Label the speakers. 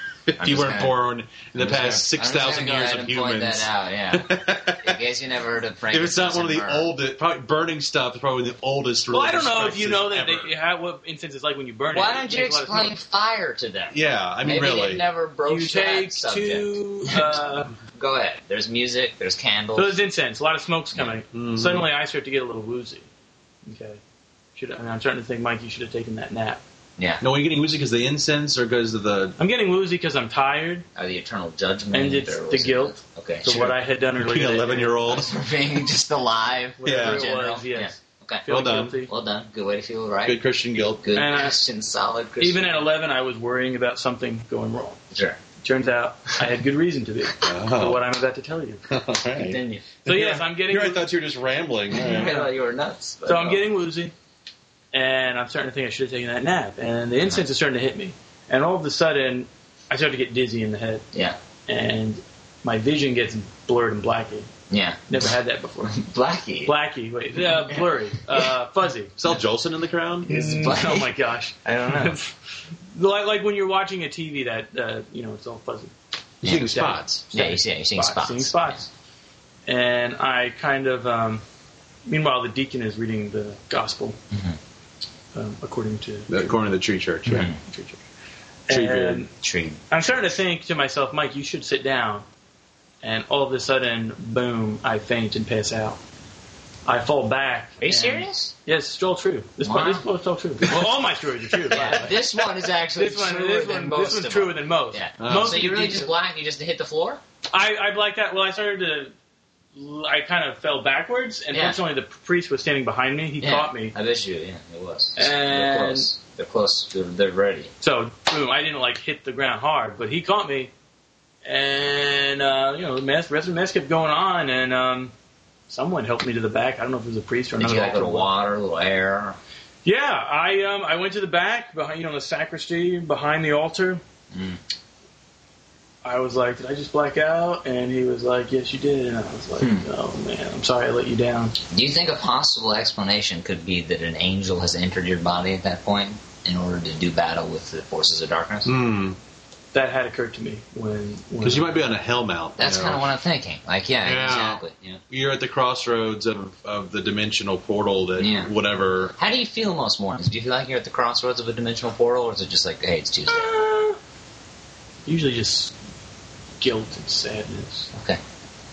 Speaker 1: I'm
Speaker 2: you
Speaker 1: just
Speaker 2: weren't
Speaker 1: gonna-
Speaker 2: born in the
Speaker 1: I'm just
Speaker 2: past
Speaker 1: gonna-
Speaker 2: six
Speaker 1: I'm just
Speaker 2: thousand
Speaker 1: gonna go
Speaker 2: years
Speaker 1: ahead
Speaker 2: of
Speaker 1: and point
Speaker 2: humans.
Speaker 1: that out, yeah. In case you never heard of
Speaker 2: If it's
Speaker 1: frankincense
Speaker 2: not one of
Speaker 1: and
Speaker 2: the
Speaker 1: myrrh.
Speaker 2: oldest, probably burning stuff is probably the oldest.
Speaker 3: Well, I don't
Speaker 2: religious
Speaker 3: know if you
Speaker 2: practices
Speaker 3: know that
Speaker 2: ever.
Speaker 3: they, how, what incense is like when you burn it.
Speaker 1: Why
Speaker 3: It
Speaker 1: don't you
Speaker 3: makes a lot of
Speaker 1: explain
Speaker 3: smoke.
Speaker 1: fire to them?
Speaker 2: yeah, I
Speaker 1: Maybe
Speaker 2: mean, really.
Speaker 1: they never broached
Speaker 3: You take
Speaker 1: that subject.
Speaker 3: two. Uh,
Speaker 1: Go ahead. There's music. There's candles.
Speaker 3: so there's incense. A lot of smoke's coming.
Speaker 2: Mhm.
Speaker 3: Suddenly, I start to get a little woozy. Okay. Should I, I'm starting to think, Mike, you should have taken that nap.
Speaker 1: yeah.
Speaker 2: No, are you getting woozy because the incense or because of the?
Speaker 3: I'm getting woozy because I'm tired.
Speaker 1: Or uh, the eternal judgment.
Speaker 3: And it's
Speaker 1: or
Speaker 3: the
Speaker 1: was it-
Speaker 3: guilt.
Speaker 1: Okay.
Speaker 3: So
Speaker 1: sure.
Speaker 3: what I had done earlier.
Speaker 2: Being
Speaker 3: that
Speaker 2: an eleven-year-old.
Speaker 1: for being just alive.
Speaker 3: whatever
Speaker 2: Yeah.
Speaker 1: in
Speaker 3: it
Speaker 1: general.
Speaker 3: was, yes.
Speaker 1: Yeah. Okay.
Speaker 3: Feeling
Speaker 2: Well done.
Speaker 3: guilty.
Speaker 1: Well done. Good way to feel right.
Speaker 2: Good Christian guilt.
Speaker 1: Good
Speaker 3: And I-
Speaker 1: Christian, solid Christian.
Speaker 3: Even at 11, I was worrying about something going wrong.
Speaker 1: sure.
Speaker 3: Turns out I had good reason to be. For
Speaker 2: Oh.
Speaker 3: what I'm about to tell you.
Speaker 2: All right.
Speaker 1: Continue.
Speaker 3: So yes, I'm getting.
Speaker 2: Here I thought you were just rambling. All
Speaker 1: I
Speaker 2: right.
Speaker 1: thought you were nuts. but uh,
Speaker 3: So I'm
Speaker 1: no.
Speaker 3: getting woozy, and I'm starting to think I should have taken that nap. And the incense is starting to hit me, and all of a sudden, I start to get dizzy in the head,
Speaker 1: Yeah.
Speaker 3: and my vision gets blurred and blacky.
Speaker 1: Yeah.
Speaker 3: Never had that before.
Speaker 1: Blackie.
Speaker 3: Blacky, wait, uh, blurry, uh, fuzzy.
Speaker 2: Sell Jolson in the crown?
Speaker 1: Is
Speaker 2: Mm.
Speaker 1: black-
Speaker 3: Oh my gosh!
Speaker 1: I don't know.
Speaker 3: Like, like when you're watching a TV that uh, you know it's all fuzzy.
Speaker 2: You're Shooting spots.
Speaker 1: yeah, you're seeing, you're seeing spots.
Speaker 3: Seeing spots. And I kind of, um, meanwhile, the deacon is reading the gospel
Speaker 1: Mm-hmm.
Speaker 3: um, according to
Speaker 2: According to the tree church. Yeah.
Speaker 3: Tree Church.
Speaker 2: Tree
Speaker 3: And
Speaker 1: Tree.
Speaker 3: I'm starting to think to myself, Mike, you should sit down. And all of a sudden, boom, I faint and pass out. I fall back.
Speaker 1: Are you
Speaker 3: and-
Speaker 1: serious?
Speaker 3: Yes, it's all true. This
Speaker 1: Wow.
Speaker 3: part, this part's all true. Well, all my stories are true. by the
Speaker 1: Yeah,
Speaker 3: way.
Speaker 1: this one is actually
Speaker 3: This one,
Speaker 1: truer
Speaker 3: this
Speaker 1: than
Speaker 3: one,
Speaker 1: most
Speaker 3: this one's
Speaker 1: of
Speaker 3: truer
Speaker 1: them.
Speaker 3: than most.
Speaker 1: Yeah.
Speaker 2: Oh.
Speaker 3: Most
Speaker 1: So
Speaker 3: of
Speaker 1: you
Speaker 3: the
Speaker 1: really
Speaker 3: deacons-
Speaker 1: just black? You just hit the floor?
Speaker 3: I, I blacked out. Well, I started to. I kind of fell backwards, and
Speaker 1: Yeah.
Speaker 3: fortunately, the priest was standing behind me. He
Speaker 1: Yeah.
Speaker 3: caught me.
Speaker 1: I bet you. Yeah, it was. they're
Speaker 3: And-
Speaker 1: close. They're close. They're, they're ready.
Speaker 3: So, boom, I didn't like hit the ground hard, but he caught me. And, uh, you know, the mess, rest of the mess kept going on, and um, someone helped me to the back. I don't know if it was a priest or
Speaker 1: Did
Speaker 3: another
Speaker 1: you like a
Speaker 3: altar
Speaker 1: little
Speaker 3: boy.
Speaker 1: water, a little air?
Speaker 3: Yeah, I um, I went to the back behind you know the sacristy behind the altar.
Speaker 1: Mm.
Speaker 3: I was like, did I just black out? And he was like, yes, you did. And I was like,
Speaker 1: Hmm.
Speaker 3: oh man, I'm sorry I let you down.
Speaker 1: Do you think a possible explanation could be that an angel has entered your body at that point in order to do battle with the forces of darkness?
Speaker 2: Hmm.
Speaker 3: That had occurred to me when when
Speaker 2: Because you might be on a hell mount.
Speaker 1: That's
Speaker 2: you know.
Speaker 1: kind of what I'm thinking. Like, yeah,
Speaker 2: Yeah.
Speaker 1: exactly. Yeah.
Speaker 2: You're at the crossroads of, of the dimensional portal that
Speaker 1: Yeah.
Speaker 2: whatever.
Speaker 1: How do you feel most mornings? Do you feel like you're at the crossroads of a dimensional portal, or is it just like, hey, it's Tuesday?
Speaker 3: Uh, usually just guilt and sadness.
Speaker 1: Okay.